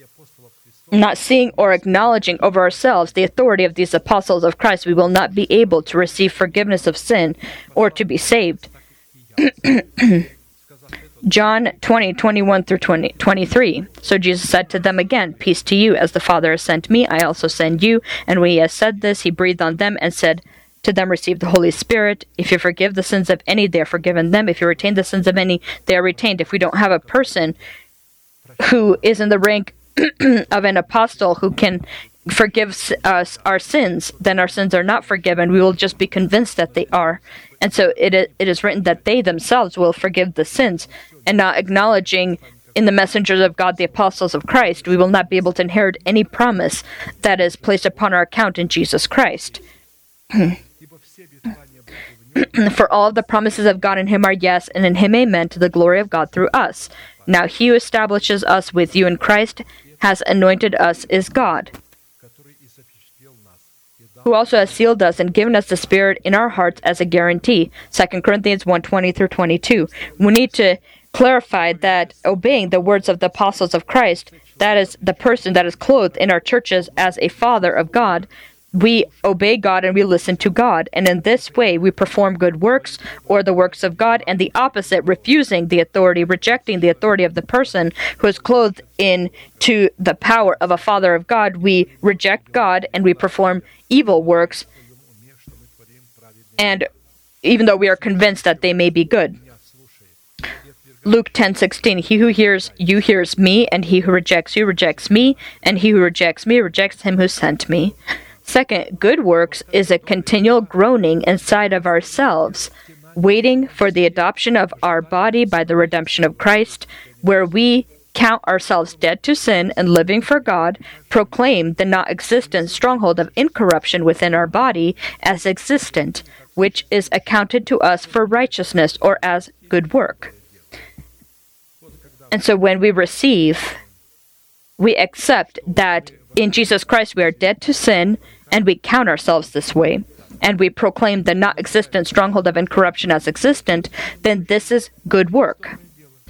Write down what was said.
not seeing or acknowledging over ourselves the authority of these apostles of Christ, we will not be able to receive forgiveness of sin or to be saved. John 20, 21 through 20, 23. So Jesus said to them again, Peace to you, as the Father has sent me, I also send you. And when he said this, he breathed on them and said, To them receive the Holy Spirit. If you forgive the sins of any, they are forgiven them. If you retain the sins of any, they are retained. If we don't have a person who is in the rank of an apostle who can forgive us our sins, then our sins are not forgiven. We will just be convinced that they are. And so it, it is written that they themselves will forgive the sins, and not acknowledging in the messengers of God, the apostles of Christ, we will not be able to inherit any promise that is placed upon our account in Jesus Christ. For all the promises of God in Him are yes, and in Him amen to the glory of God through us. Now He who establishes us with you in Christ has anointed us is God, who also has sealed us and given us the Spirit in our hearts as a guarantee. 2 Corinthians 1 20 through 22. We need to clarify that obeying the words of the apostles of Christ, that is the person that is clothed in our churches as a father of God, we obey God and we listen to God. And in this way, we perform good works or the works of God, and the opposite, refusing the authority, rejecting the authority of the person who is clothed in to the power of a Father of God. We reject God and we perform evil works, and even though we are convinced that they may be good. Luke 10:16 He who hears you hears me and he who rejects you rejects me and he who rejects me rejects him who sent me. Second, good works is a continual groaning inside of ourselves, waiting for the adoption of our body by the redemption of Christ, where we count ourselves dead to sin and living for God, proclaim the not existent stronghold of incorruption within our body as existent, which is accounted to us for righteousness or as good work. And so when we receive, we accept that in Jesus Christ we are dead to sin and we count ourselves this way, and we proclaim the not existent stronghold of incorruption as existent, then this is good work.